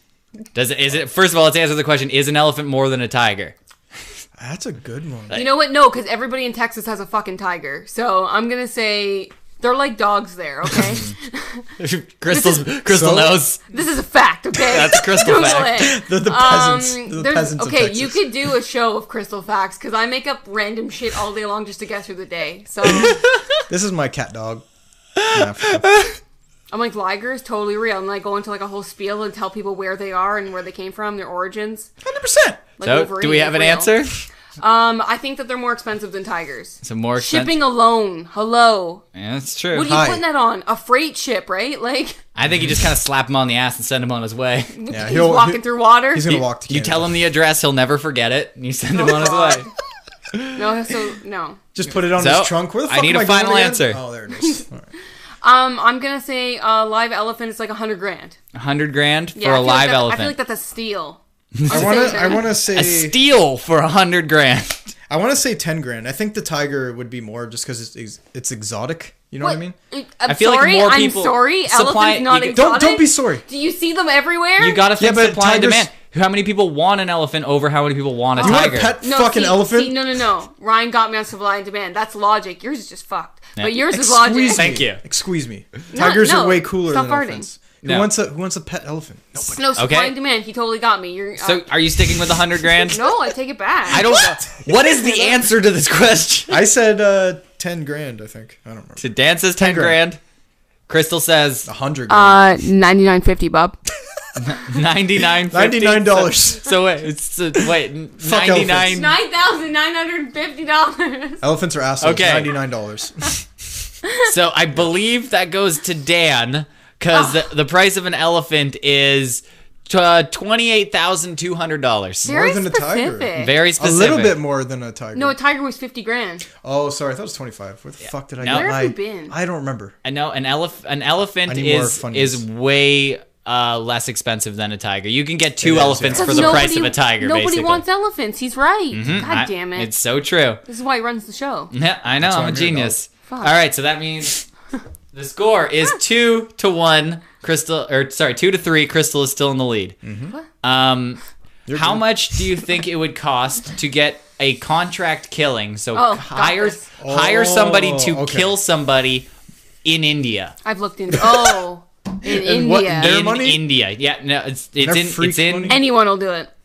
Does it is it first of all? Let's answer the question: Is an elephant more than a tiger? That's a good one. you know what? No, because everybody in Texas has a fucking tiger. So I'm gonna say. They're like dogs there, okay? Crystal's Crystal So- knows. this is a fact, okay? That's a crystal Google fact. it. They're the Um, peasants. They're the there's- peasants okay, of Texas. you could do a show of crystal facts because I make up random shit all day long just to get through the day. So This is my cat dog. Nah, fuck off. I'm like, Liger is totally real. And I go into like a whole spiel and tell people where they are and where they came from, their origins. 100%. Like, So, Wolverine do we is have an real. answer? Um, I think that they're more expensive than tigers. So more expensive. Shipping alone, hello. Yeah, that's true. What are you Hi. putting that on? A freight ship, right? Like I think you just kind of slap him on the ass and send him on his way. Yeah, he's he'll- walking he- through water. He's going to walk to You tell Canada. him the address, he'll never forget it, and you send him Oh, on his God. way. No, so no. Just put it on So, his trunk. Where the I fuck need am a going final again? answer. Oh, there it is. All right. Um, I'm gonna say a live elephant is like a hundred grand. hundred grand for I a feel like live that's- elephant. I feel like that's a steal. I want to I wanna a say steal for a hundred grand. I want to say 10 grand. I think the tiger would be more just cuz it's ex- it's exotic, you know what, I mean? I'm feel like uh, sorry. more I'm people sorry. supply- Elephant's not you- exotic. Don't don't be sorry. Do you see them everywhere? You gotta think Yeah, but supply and tigers- demand. How many people want an elephant over how many people want a You want tiger? a pet no, fucking see- elephant? see, no, no, no. Ryan got me on supply and demand. That's logic. Yours is just fucked. Yeah. But yours is Excuse logic. me. Thank you. Excuse me. Tigers no, are way cooler stop than farting. elephants. Who No. wants a who wants a pet elephant? Nobody. No supply Okay. and demand. He totally got me. You're uh, So are you sticking with a hundred grand? no. I take it back. I don't know. What is the answer to this question? I said uh, 10 grand, I think. I don't remember. So Dan says ten grand. Crystal says 100 grand. Uh, ninety nine fifty, bub. ninety nine. $99. So, so wait, it's, uh, wait, Fuck ninety nine. Nine thousand nine hundred fifty dollars. Elephants are assholes. Okay. $99. So I believe that goes to Dan because the, the price of an elephant is uh, twenty-eight thousand two hundred dollars. Very than a tiger. specific. Very A specific. little bit more than a tiger. No, a tiger was fifty grand. oh, sorry. I thought it was 25. Where the fuck did I No. get Where my... have you been? I don't remember. I know an elef- an elephant I need more is funnies. is way uh, less expensive than a tiger. You can get two It is, elephants yeah. for Because the nobody- price of a tiger. Nobody basically. Mm-hmm. wants elephants. He's right. I- God damn it. It's Mm-hmm. so true. This is why he runs the show. Yeah, I know. why I'm a I'm here, dog. genius. Fuck. Ah. All right, so that means the score is two to one. Crystal, or sorry, two to three. Crystal is still in the lead. Mm-hmm. Um, how good. much do you think it would cost to get a contract killing? So Oh, got hire this. hire somebody to Oh, okay. kill somebody in India. I've looked into. Oh, in And what- India, Their in money? India, yeah, no, it's it's Their in freak it's in. money? anyone will do it.